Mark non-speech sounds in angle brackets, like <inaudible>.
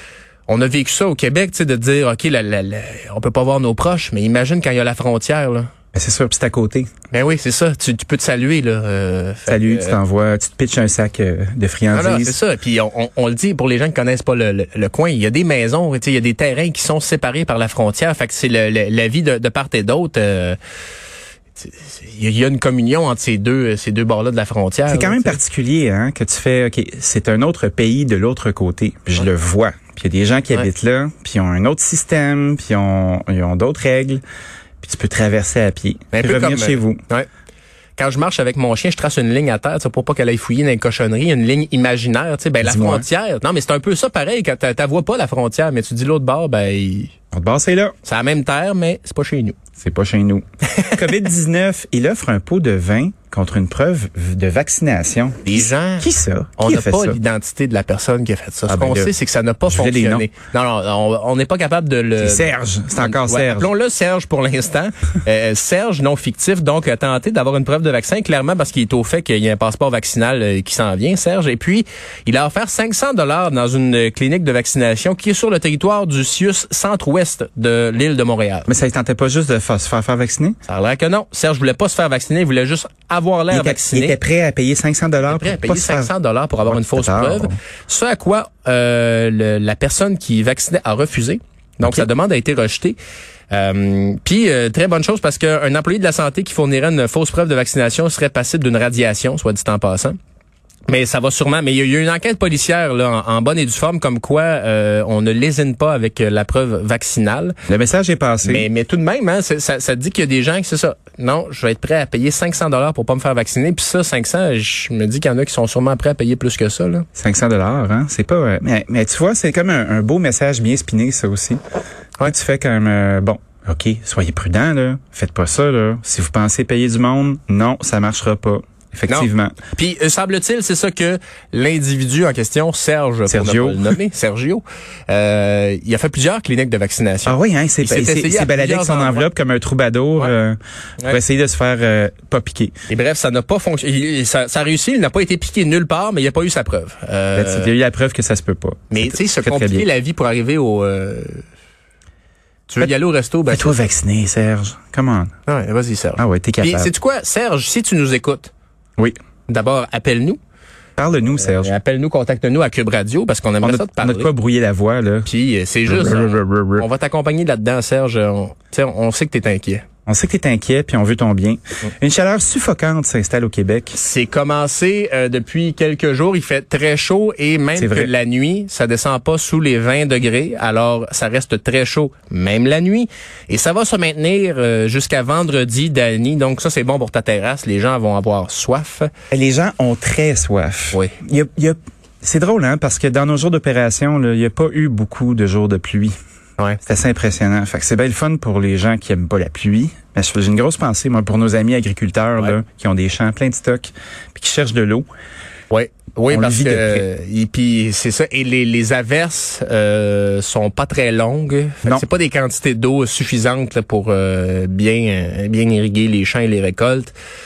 on a vécu ça au Québec, tu sais, de dire, OK, la, la, la- on peut pas voir nos proches, mais imagine quand il y a la frontière, là. Ben, C'est sûr, puis c'est à côté. Ben oui, c'est ça, tu, tu peux te saluer, là. euh, fait Salut, que- tu t'envoies, tu te pitches un sac euh, de Non, non, friandises. c'est ça. Puis on, on- on le dit pour les gens qui connaissent pas le, le- le coin, il y a des maisons, tu sais, il y a des terrains qui sont séparés par la frontière. Fait que c'est le- le- la vie de, de part et d'autre. euh, c'est- c'est- il y a- il y a une communion entre ces deux, ces deux bords-là de la frontière. C'est quand là, même tu sais. particulier hein, que tu fais, OK, c'est un autre pays de l'autre côté. Puis je le vois. Puis il y a des gens qui Ouais. habitent là, puis ils ont un autre système, puis ils ont, ils ont d'autres règles. Puis tu peux traverser à pied. Mais un puis peu revenir comme, chez euh, vous. Ouais. Quand je marche avec mon chien, je trace une ligne à terre, tu sais, pour pas qu'elle aille fouiller dans les cochonneries, une ligne imaginaire, tu sais, ben la Dis-moi. frontière. Non, mais c'est un peu ça pareil quand t'as- t'as vois pas la frontière, mais tu dis l'autre bord, ben il- On te passe là. c'est la même terre, mais c'est pas chez nous. C'est pas chez <laughs> nous. COVID-19, il offre un pot de vin contre une preuve de vaccination. Les gens Qui ça? On Qui n'a a fait pas ça? l'identité de la personne qui a fait ça. Ah Ce ben qu'on là, sait, c'est que ça n'a pas je voulais des fonctionné. Non, non, on- on n'est pas capable de le. C'est Serge. C'est encore Ouais, Serge. Appelons-le Serge pour <laughs> l'instant. Euh, Serge, non fictif, donc a tenté d'avoir une preuve de vaccin, clairement parce qu'il est au fait qu'il y a un passeport vaccinal euh, qui s'en vient, Serge. Et puis, il a offert 500 dollars dans une euh, clinique de vaccination qui est sur le territoire du CIUS centre-ouest de l'île de Montréal. Mais ça ne tentait pas juste de fa- se faire faire vacciner? Ça a l'air que non. Serge voulait pas se faire vacciner, il voulait juste avoir Il l'air était, il vacciné était prêt à payer 500 dollars prêt à pour payer pas se faire- 500 dollars pour avoir Ouais, une fausse tard. preuve. Ce à quoi euh, le- la personne qui vaccinait a refusé. Donc sa demande a été rejetée. Euh, Puis euh, très bonne chose parce qu'un employé de la santé qui fournirait une fausse preuve de vaccination serait passible d'une radiation, soit dit en passant. Mais ça va sûrement. Mais il y a eu une enquête policière là, en, en bonne et due forme, comme quoi euh, on ne lésine pas avec euh, la preuve vaccinale. Le message est passé. Mais, mais tout de même, hein, c'est- ça, ça dit qu'il y a des gens qui c'est ça. Non, je vais être prêt à payer 500 dollars pour pas me faire vacciner. Puis ça, 500, je me dis qu'il y en a qui sont sûrement prêts à payer plus que ça. Là. 500 dollars, hein, c'est pas. euh, mais, mais tu vois, c'est comme un, un beau message bien spiné, ça aussi. Ouais, tu fais comme euh, bon, ok, soyez prudent là, faites pas ça là. Si vous pensez payer du monde, non, ça marchera pas. Effectivement. Puis euh, semble-t-il, c'est ça que l'individu en question, Serge, pour Sergio. ne pas le nommer, <laughs> Sergio, euh, il a fait plusieurs cliniques de vaccination. Ah oui, hein, c'est Il s'est essayé à baladé avec son plusieurs enveloppe comme un troubadour Ouais. euh, pour Ouais. essayer de se faire euh, pas piquer. Et bref, ça n'a pas fonctionné. Il- il- Ça, ça a réussi, il n'a pas été piqué nulle part, mais il n'a pas eu sa preuve. Euh, Là, Il y a eu la preuve que ça se peut pas. mais tu sais, se très, très compliquer bien. la vie pour arriver au... euh, tu veux y aller au resto? Ben, Fais-toi vacciner, Serge. Come on. Ouais, vas-y, Serge. Ah ouais, t'es Puis, capable. sais-tu quoi, Serge, si tu nous écoutes, Oui. d'abord, appelle-nous. Parle-nous, Serge. Euh, Appelle-nous, contacte-nous à Cube Radio, parce qu'on on aimerait a, ça te on a parler. de quoi brouiller la voix, là. Puis, euh, c'est juste... On va t'accompagner là-dedans, Serge. On, tu sais, on sait que t'es inquiet. On sait que t'es inquiet, puis on veut ton bien. Mhm. Une chaleur suffocante s'installe au Québec. C'est commencé euh, depuis quelques jours. Il fait très chaud et même C'est que vrai. la nuit, ça descend pas sous les 20 degrés. Alors, ça reste très chaud, même la nuit. Et ça va se maintenir euh, jusqu'à vendredi, Dani. Donc, ça, c'est bon pour ta terrasse. Les gens vont avoir soif. Les gens ont très soif. Oui. Il y a- il y a- c'est drôle, hein, parce que dans nos jours d'opération, là, il n'y a pas eu beaucoup de jours de pluie. Ouais. C'est assez impressionnant. Fait que c'est bien le fun pour les gens qui aiment pas la pluie. Mais je- j'ai une grosse pensée, moi, pour nos amis agriculteurs, Ouais. là, qui ont des champs pleins de stocks, puis qui cherchent de l'eau. Oui. Oui, On le parce vit que de près. euh, et puis c'est ça et les, les averses euh, sont pas très longues. Fait que Non. C'est pas des quantités d'eau suffisantes là, pour euh, bien euh, bien irriguer les champs et les récoltes.